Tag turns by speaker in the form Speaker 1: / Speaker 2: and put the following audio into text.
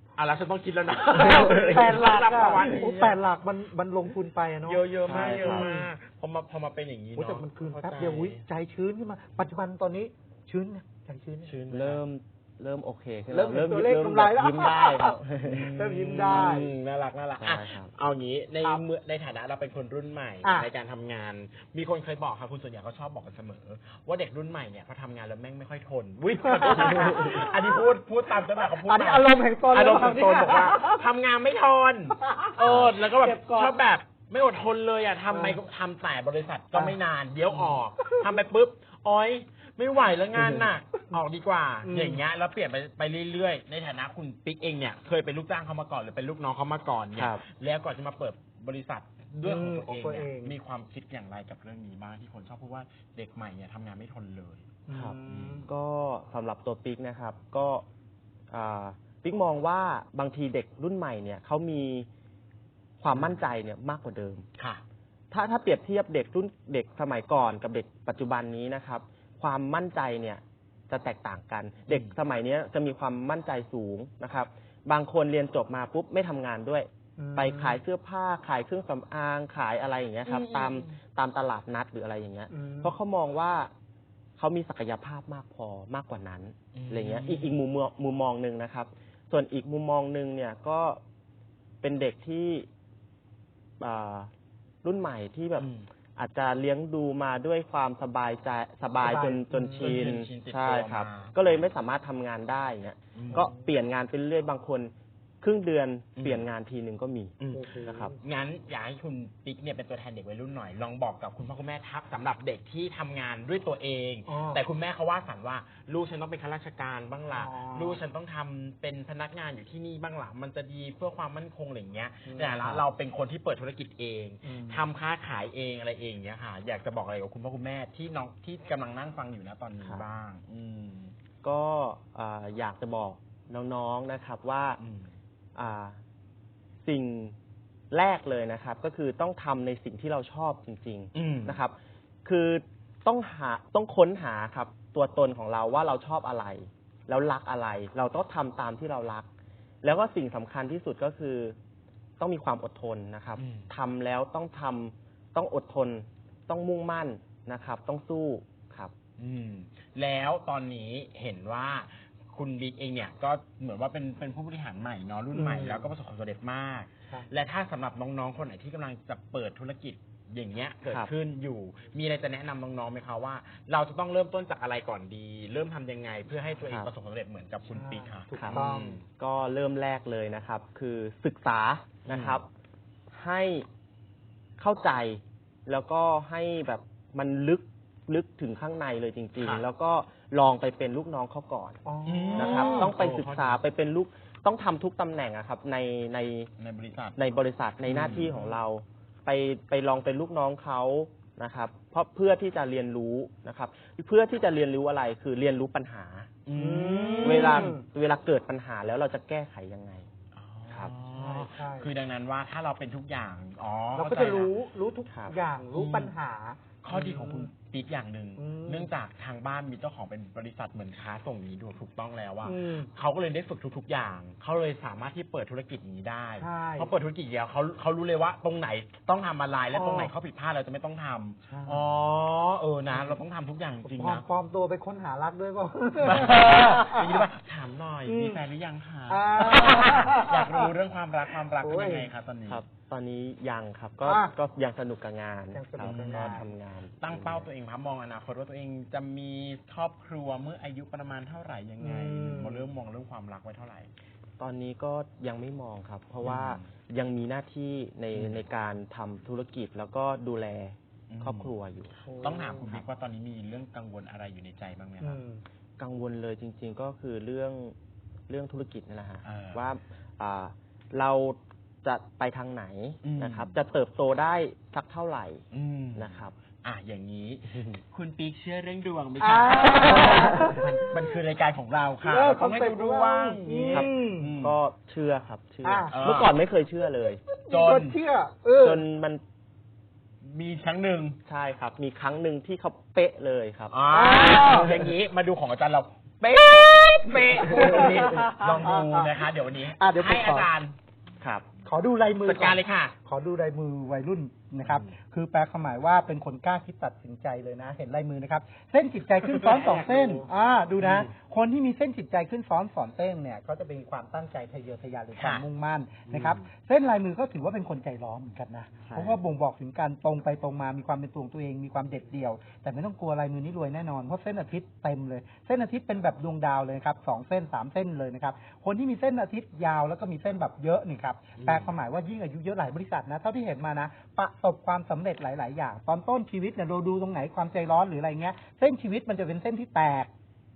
Speaker 1: อะแล้วฉันต้องคิดแล้วนะ
Speaker 2: แปดหลัก
Speaker 1: รับ
Speaker 2: อะ
Speaker 1: ภาวะนี้
Speaker 2: โอ้แปดหลักมันมันลงทุนไปอะเนาะ
Speaker 1: เยอะเยอะมาก
Speaker 3: ใช่
Speaker 1: เยอะ
Speaker 3: ครับ
Speaker 1: มากพอมาพอมาเป็นอย่างนี้
Speaker 2: โอ้
Speaker 1: เนาะ
Speaker 2: แต่มันคืน
Speaker 1: ข้า
Speaker 2: แป๊บ
Speaker 1: ใจ
Speaker 2: เดียววิใจชื้นขึ้นมา ปัจจุบันตอนนี้ชื้นนะใจชื้นนะ
Speaker 1: ชื้นไห
Speaker 3: เริ่ม เริ่มโอเคขึ้น
Speaker 2: เริ่ม
Speaker 3: แล้ว
Speaker 2: เห็นตัวเลข
Speaker 3: เริ่ม
Speaker 2: กำไรแล้ว
Speaker 3: ยิ้มได้ครับ
Speaker 2: เริ่มยิ้มได้
Speaker 1: อืมน่ารักน่ารัก
Speaker 3: ใช่
Speaker 1: อะ
Speaker 3: ครับ
Speaker 1: เอางี้ใน
Speaker 2: ครับ
Speaker 1: เมื่อในฐานะเราเป็นคนรุ่นใหม่
Speaker 2: อะ
Speaker 1: ในการทำงาน มีคนเคยบอกค่ะคุณส่วนใหญ่เขาชอบบอกกันเสมอ ว่าเด็กรุ่นใหม่เนี่ยพอทำงานแล้วแม่งไม่ค่อยทนวิอันนี้พูดพูดตามจังหวะเขาพูด
Speaker 2: อันนี้
Speaker 1: มา
Speaker 2: อารมณ์แห่งตน
Speaker 1: อารมณ์ของตน
Speaker 2: ห
Speaker 1: บอกว่าทำงานไม่ทนเออแล้วก็แบบ
Speaker 2: เก็บก่อน
Speaker 1: ชอบแบบไม่อดทนเลยอะทำไปก็ทำแต่บริษัทก็ไม่นาน เดี๋ยวออกทำไปปุ๊บอ้อย ไม่ไหวแล้วงานหนักออกดีกว่า
Speaker 2: อืม
Speaker 1: อย่างเงี้ยแล้วเปลี่ยนไปไปเรื่อยๆ ในฐานะคุณปิ๊กเองเนี่ย เคยเป็นลูกจ้างเขามาก่อนหรือเป็นลูกน้องเขามาก่อนเนี่
Speaker 3: ค
Speaker 1: ย
Speaker 3: รับ
Speaker 1: แล้วก่อนจะมาเปิดบริษัทด้วยของ
Speaker 2: อืม
Speaker 1: ตัว
Speaker 2: ของ
Speaker 1: เอง
Speaker 2: ตัว
Speaker 1: เนี่ย
Speaker 2: เอง
Speaker 1: มีความคิดอย่างไรกับเรื่องนี้บ้างที่คนชอบพูดว่าเด็กใหม่เนี่ยทำงานไม่ทนเลย
Speaker 3: ครับ
Speaker 2: อืม
Speaker 3: ก็สำหรับตัวปิ๊กนะครับ ก็อ่าปิ๊กมองว่าบางทีเด็กรุ่นใหม่เนี่ยเขามีความมั่นใจเนี่ยมากกว่าเดิม
Speaker 1: ค่ะ
Speaker 3: ถ้าถ้าเปรียบเทียบเด็กรุ่นเด็กสมัยก่อนกับเด็กปัจจุบันนี้นะครับ ความมั่นใจเนี่ยจะแตกต่างกัน เด็กสมัยเนี้ยจะมีความมั่นใจสูงนะครับ บางคนเรียนจบมาปุ๊บไม่ทำงานด้วย
Speaker 2: อืม
Speaker 3: ไปขายเสื้อผ้าขายเครื่องสำอางขายอะไรอย่างเงี้ยครับ
Speaker 1: อืม
Speaker 3: ตาม
Speaker 1: อืม
Speaker 3: ตามตลาดนัดหรืออะไรอย่างเงี้ย
Speaker 2: อืม
Speaker 3: เพราะเขามองว่าเขามีศักยภาพมากพอมากกว่านั้น
Speaker 1: อืม
Speaker 3: อะไรเงี้ย อีกอีกมุมมองมุมมองหนึ่งนะครับ ส่วนอีกมุมมองหนึ่งเนี่ยก็เป็นเด็กที่อ่ารุ่นใหม่ที่แบบ
Speaker 1: อืม
Speaker 3: อาจจะเลี้ยงดูมาด้วยความสบายใจสบาย
Speaker 2: สบาย
Speaker 3: จนจน
Speaker 2: อืม
Speaker 3: ชิน
Speaker 1: จนชินติด
Speaker 3: ใช่
Speaker 1: ตัว
Speaker 3: ครับ
Speaker 1: มา
Speaker 3: ก็เลยไม่สามารถทำงานได้เงี้ย
Speaker 1: อืม
Speaker 3: ก็เปลี่ยนงานไปเรื่อยบางคน ครึ่งเดือน
Speaker 1: อืม
Speaker 3: เปลี่ยนงานทีหนึ่งก็มี
Speaker 1: อืม
Speaker 2: โอ้โห
Speaker 3: นะครับ
Speaker 1: งั้นอยากให้คุณปิ๊กเนี่ยเป็นตัวแทนเด็กวัยรุ่นหน่อย ลองบอกกับคุณพ่อคุณแม่ทักสำหรับเด็กที่ทำงานด้วยตัวเอง
Speaker 2: อ๋อ
Speaker 1: แต่คุณแม่เขาว่าฝันว่า ลูกฉันต้องเป็นข้าราชการบ้างล่ะ
Speaker 2: อ๋อ
Speaker 1: ลูกฉันต้องทำเป็นพนักงานอยู่ที่นี่บ้างล่ะมันจะดีเพื่อความมั่นคงอะไรอย่างเงี้ย
Speaker 2: อืม
Speaker 1: แต่ละเราเป็นคนที่เปิดธุรกิจเอง
Speaker 2: อืม
Speaker 1: ทำค้าขายเองอะไรเองเนี้ยค่ะ อยากจะบอกอะไรกับคุณพ่อคุณแม่ที่น้องที่กำลังนั่งฟังอยู่นะตอนนี้
Speaker 3: ครับ
Speaker 1: บ้าง อืม
Speaker 3: ก็อ่าอยากจะบอกน้องๆนะครับว่า
Speaker 1: อืม
Speaker 3: อ่า สิ่งแรกเลยนะครับ ก็คือต้องทำในสิ่งที่เราชอบจริง
Speaker 1: อืม
Speaker 3: ๆนะครับ คือต้องหาต้องค้นหาครับ ตัวตนของเราว่าเราชอบอะไร แล้วรักอะไร เราต้องทำตามที่เรารัก แล้วก็สิ่งสำคัญที่สุดก็คือ ต้องมีความอดทนนะครับ
Speaker 1: อืม
Speaker 3: ทำแล้วต้องทำต้องอดทน ต้องมุ่งมั่นนะครับ ต้องสู้ครับ
Speaker 1: อืม แล้วตอนนี้เห็นว่า คุณบิ๊กเองเนี่ยก็เหมือนว่าเป็นเป็นผู้บริหารใหม่เนาะรุ่นใหม่
Speaker 2: อืม
Speaker 1: แล้วก็ประสบความสำเร็จมาก
Speaker 2: ครับ
Speaker 1: และถ้าสำหรับน้องๆคนไหนที่กำลังจะเปิดธุรกิจอย่างเงี้ยเกิด
Speaker 3: ครับ
Speaker 1: ขึ้นอยู่ มีอะไรจะแนะนำน้องๆไหมคะว่า เราจะต้องเริ่มต้นจากอะไรก่อนดี เริ่มทำยังไง เพื่อให้ตัวเองประสบความสำเร็จเหมือนกับคุณปิ๊กค่ะ
Speaker 2: ถูก
Speaker 3: ครับ
Speaker 2: ต้อง
Speaker 1: ม
Speaker 3: ก็เริ่มแรกเลยนะครับ คือศึกษานะครับ ให้เข้าใจแล้วก็ให้แบบมันลึก ลึกถึงข้างในเลยจริง
Speaker 1: ครับ
Speaker 3: ๆแล้วก็ลองไปเป็นลูกน้องเขาก่อน
Speaker 2: อ๋อ
Speaker 3: นะครับ
Speaker 1: อ๋อ
Speaker 3: ต้องไปศึกษา
Speaker 1: ข้อดี
Speaker 3: ไปเป็นลูกต้องทำทุกตำแหน่งอะครับในใน
Speaker 1: ในบริษัท
Speaker 3: ในบริษัทในหน้าที่ของเรา ไปไปลองเป็นลูกน้องเขานะครับ เพราะเพื่อที่จะเรียนรู้นะครับ เพื่อที่จะเรียนรู้อะไรคือเรียนรู้ปัญหา
Speaker 1: อืม
Speaker 3: เวลาเวลาเกิดปัญหาแล้วเราจะแก้ไขยังไง ครับ
Speaker 1: อ๋อ
Speaker 2: ใช่
Speaker 1: คือดังนั้นว่าถ้าเราเป็นทุกอย่าง อ๋อ
Speaker 2: เราก็
Speaker 1: ข้
Speaker 2: จะ
Speaker 1: ใจล
Speaker 2: รู้รู้ทุก
Speaker 3: ครับ
Speaker 2: อย่างรู้
Speaker 1: อืม
Speaker 2: ปัญหา
Speaker 1: ข้อดีของคุณ ปิ๊กอย่างหนึ่ง
Speaker 2: อืม
Speaker 1: เนื่องจากทางบ้านมีเจ้าของเป็นบริษัทเหมือนค้าส่งนี้ดูถูกต้องแล้วว่า
Speaker 2: อืม
Speaker 1: เขาก็เลยได้ฝึกทุก ๆ อย่าง เขาเลยสามารถที่เปิดธุรกิจนี้ได้
Speaker 2: ใช่
Speaker 1: เขาเปิดธุรกิจแล้วเขาเขารู้เลยว่าตรงไหนต้องทำอะไรและ
Speaker 2: อ๋อ
Speaker 1: ตรงไหนเขาผิดพลาดเราจะไม่ต้องทำ
Speaker 2: ใช่
Speaker 1: อ๋อเออนะ เราต้องทำทุกอย่างจริง
Speaker 2: ปลอ
Speaker 1: ๆ
Speaker 2: ม
Speaker 1: นะ
Speaker 2: ปลอมตัวไปค้นหารักด้วยเปล่า
Speaker 1: อย่างนี้ว่าถามหน่อย
Speaker 2: อืม
Speaker 1: มีแฟนหรือยังคะ
Speaker 2: อ่า
Speaker 1: อยากรู้เรื่องความรักความรักเป็น
Speaker 2: โอ้ย
Speaker 1: ยังไงคะตอนนี้
Speaker 3: ครับ ตอนนี้ยังครับ ก็
Speaker 2: อะ
Speaker 3: ก็ยังสนุกกับงาน
Speaker 2: ยังสนุก
Speaker 3: ครับ
Speaker 2: กับงาน
Speaker 3: ทำงาน
Speaker 1: ตั้งเป้าตัวเองครับมองอนาคตว่าตัวเองจะมีครอบครัวเมื่ออายุประมาณเท่าไหร่ยังไง
Speaker 2: อืม
Speaker 1: มาเริ่มมองเรื่องความรักไว้เท่าไหร่
Speaker 3: ตอนนี้ก็ยังไม่มองครับ เพราะว่า
Speaker 1: อืม
Speaker 3: ยังมีหน้าที่ใน
Speaker 1: อืม
Speaker 3: ในการทำธุรกิจแล้วก็ดูแลครอบครัวอยู่
Speaker 1: ต้องถามคุณบิ๊กว่าตอนนี้มีเรื่องกังวลอะไรอยู่ในใจบ้างไหมค
Speaker 2: อื
Speaker 1: รับ
Speaker 2: ม
Speaker 3: กังวลเลยจริง ๆ ก็คือเรื่องเรื่องธุรกิจนี่แหละฮะ
Speaker 1: เออ
Speaker 3: ว่าอ่าเราจะไปทางไหน
Speaker 1: อืม
Speaker 3: นะครับ จะเติบโตได้สักเท่าไหร่
Speaker 1: อืม
Speaker 3: นะครับ
Speaker 1: อะอย่างนี้ คุณปิ๊กเชื่อเรื่องดวงไหม
Speaker 2: อ่า
Speaker 1: คะมั นมันคือรายการของเราค่ะ
Speaker 2: เออ
Speaker 1: ต้องให้ดูดวง
Speaker 2: คอนเซ็ปต์ของเรา
Speaker 1: อย่างนี้
Speaker 3: ครับ
Speaker 1: อืม
Speaker 3: ก็เชื่อครับเชื่อ
Speaker 2: อ่า
Speaker 3: เมื่อก่อนไม่เคยเชื่อเลย
Speaker 1: จ
Speaker 2: คนนเชื่อ เออ
Speaker 3: จนมัน
Speaker 1: มีครั้งหนึ่ง
Speaker 3: ใช่ครับ มีครั้งหนึ่งที่เขาเป๊ะเลยครับ
Speaker 1: อ่า
Speaker 2: อ้าว
Speaker 1: อย่างนี้มาดูของอาจารย์เราเป๊ะเป๊ะตรงนี้ลองดูนะคะ เดี๋ยววันนี้
Speaker 2: อะเดี๋ยวผม
Speaker 1: ให้
Speaker 2: ขอ
Speaker 1: อาจารย์
Speaker 3: ครับ
Speaker 2: ขอดูลายมือ
Speaker 1: จัดการ
Speaker 2: อน
Speaker 1: เลยค่ะ
Speaker 2: ขอดูลายมือวัยรุ่นนะครับ คือแปลความหมายว่าเป็นคนกล้าคิดตัดสินใจเลยนะ เห็นลายมือนะครับ เส้นจิตใจขึ้นซ้อนสองเส้น อ่า ดูนะ คนที่มีเส้นจิตใจขึ้นซ้อนสองเส้นเนี่ยก็จะเป็นความตั้งใจทะเยอทะยานหรือความ
Speaker 1: ค่ะ
Speaker 2: มุ่งมั่นนะครับ เส้นลายมือก็ถือว่าเป็นคนใจร้อนเหมือนกันนะ
Speaker 3: ใช่
Speaker 2: เพราะว่าบ่งบอกถึงการตรงไปตรงมา มีความเป็นตัวของตัวเอง มีความเด็ดเดี่ยว แต่ไม่ต้องกลัวลายมือนี้รวยแน่นอน เพราะเส้นอาทิตย์เต็มเลย เส้นอาทิตย์เป็นแบบดวงดาวเลยครับสองเส้นสามเส้นเลยนะครับ คนที่มีเส้นอาทิตย์ยาวแล้วก็มีเส้นแบบเยอะนี่ครับ แปลความหมายว่ายิ่งอายุเยอะหลายบริษัทนะ เท่าที่เห็นมานะประสบความสำเร็จหลาย ๆ อย่าง ตอนต้นชีวิตเนี่ยเราดูตรงไหนความใจร้อนหรืออะไรเงี้ย เส้นชีวิตมันจะเป็นเส้นที่แตก